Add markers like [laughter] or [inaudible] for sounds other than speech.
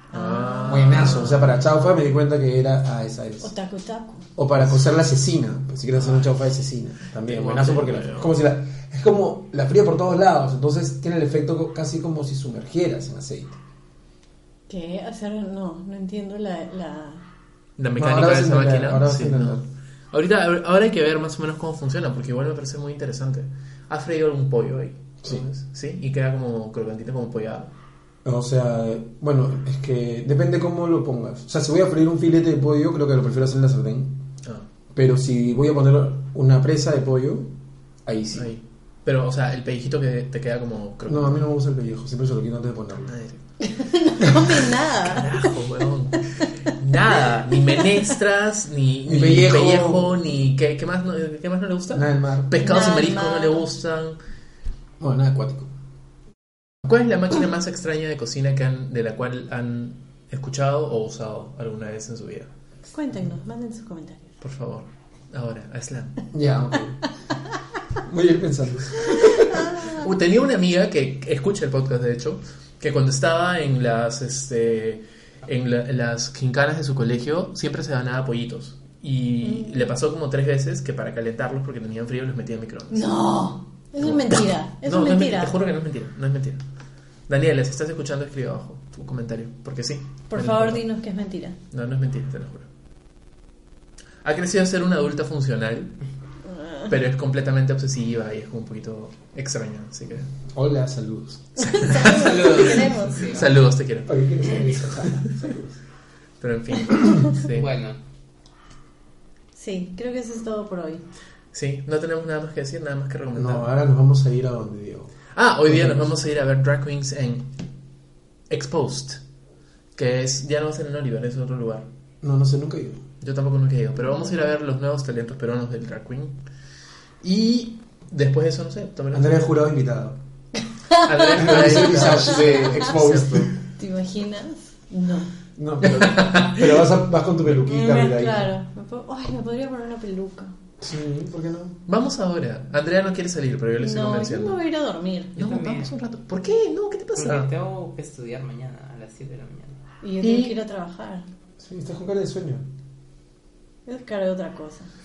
Ah. Buenazo. O sea, para chaufa me di cuenta que era. Ah, esa es. O taco taco. O para cocer la asesina. pues, si quieres hacer un chaufa de asesina. También, Qué buenazo guapo, porque la- weón. como si la, es como la fría por todos lados. Entonces tiene el efecto co- casi como si sumergieras en aceite. ¿Qué? Hacer, no, no entiendo la... la... La No, mecánica ahora de vas esa a entender, máquina. ahora vas a sí, entender. no. Ahorita, ahora hay que ver más o menos cómo funciona, porque igual me parece muy interesante. ¿Has freído algún pollo ahí? Sí. Entonces, ¿Sí? Y queda como crocantito, como pollado. O sea, bueno, es que depende cómo lo pongas. O sea, si voy a freír un filete de pollo, creo que lo prefiero hacer en la sartén. Ah, Pero si voy a poner una presa de pollo, ahí sí. ahí. Pero, o sea, el pellizquito que te queda como crocante. No, a mí no me gusta el pellejo, siempre se lo quito antes de ponerlo. Madre. No de nada. Carajo, weón. Nada, ni menestras, ni, Ni ni pellejo. pellejo. ni ¿qué, qué más no, qué más no le gusta. Nada del mar. Pescados Nada, y mariscos no nada. le gustan. Bueno, nada acuático. ¿Cuál es la máquina más extraña de cocina que han, de la cual han escuchado o usado alguna vez en su vida? Cuéntenos, manden sus comentarios. Por favor. Ahora, a Slam. Ya, ok. Voy a ir pensando. Uh, Tenía una amiga que escucha el podcast, de hecho, que cuando estaba en las, este, en la- en las quincanas de su colegio siempre se ganaba pollitos. Y Mm. Y le pasó como tres veces que para calentarlos, porque tenían frío, los metía en microondas. No, eso es mentira. Eso no, es no mentira. es, te juro que no es mentira, no es mentira. Daniela, si estás escuchando, escribe abajo tu comentario, porque sí. Por me lo favor, juro. dinos que [laughs] es mentira. No, no es mentira, te lo juro. Ha crecido a ser una adulta [laughs] funcional, pero es completamente obsesiva y es como un poquito extraña, así que... Hola, saludos. Saludos. Tenemos. Sí. Saludos, te quiero. Oye, ¿qué quieres saber? Saludos. Pero en fin, sí. Bueno, Sí, creo que eso es todo por hoy. Sí, no tenemos nada más que decir, nada más que No, ¿eh? recomendar. ahora nos vamos a ir a donde Diego. Ah, hoy día nos vamos a ir a ver Drag Queens en Exposed, que es ya no va a ser en Oliver, es otro lugar. No, no sé, nunca he ido. Yo tampoco nunca he ido, pero vamos a ir a ver los nuevos talentos peruanos del Drag Queen. Y después de eso, no sé, tomaremos- Andrés Jurado invitado. Andrea [laughs] Jurado Andrés invitado. Visage de Exposed. ¿Te imaginas? No. No, pero, pero vas, a- vas con tu peluquita, Mm, mira ahí. claro. Me puedo- Ay, me podría poner una peluca. Sí, ¿por qué no? Vamos ahora. Andrea no quiere salir, pero yo le estoy No, yo me convenciendo. voy a ir a dormir. No, Yo también. vamos un rato. ¿Por qué? No, ¿qué te porque pasa? tengo que estudiar mañana a las 7 de la mañana. Y yo Y- tengo que ir a trabajar. Sí, estás con cara de sueño. Es cara de otra cosa.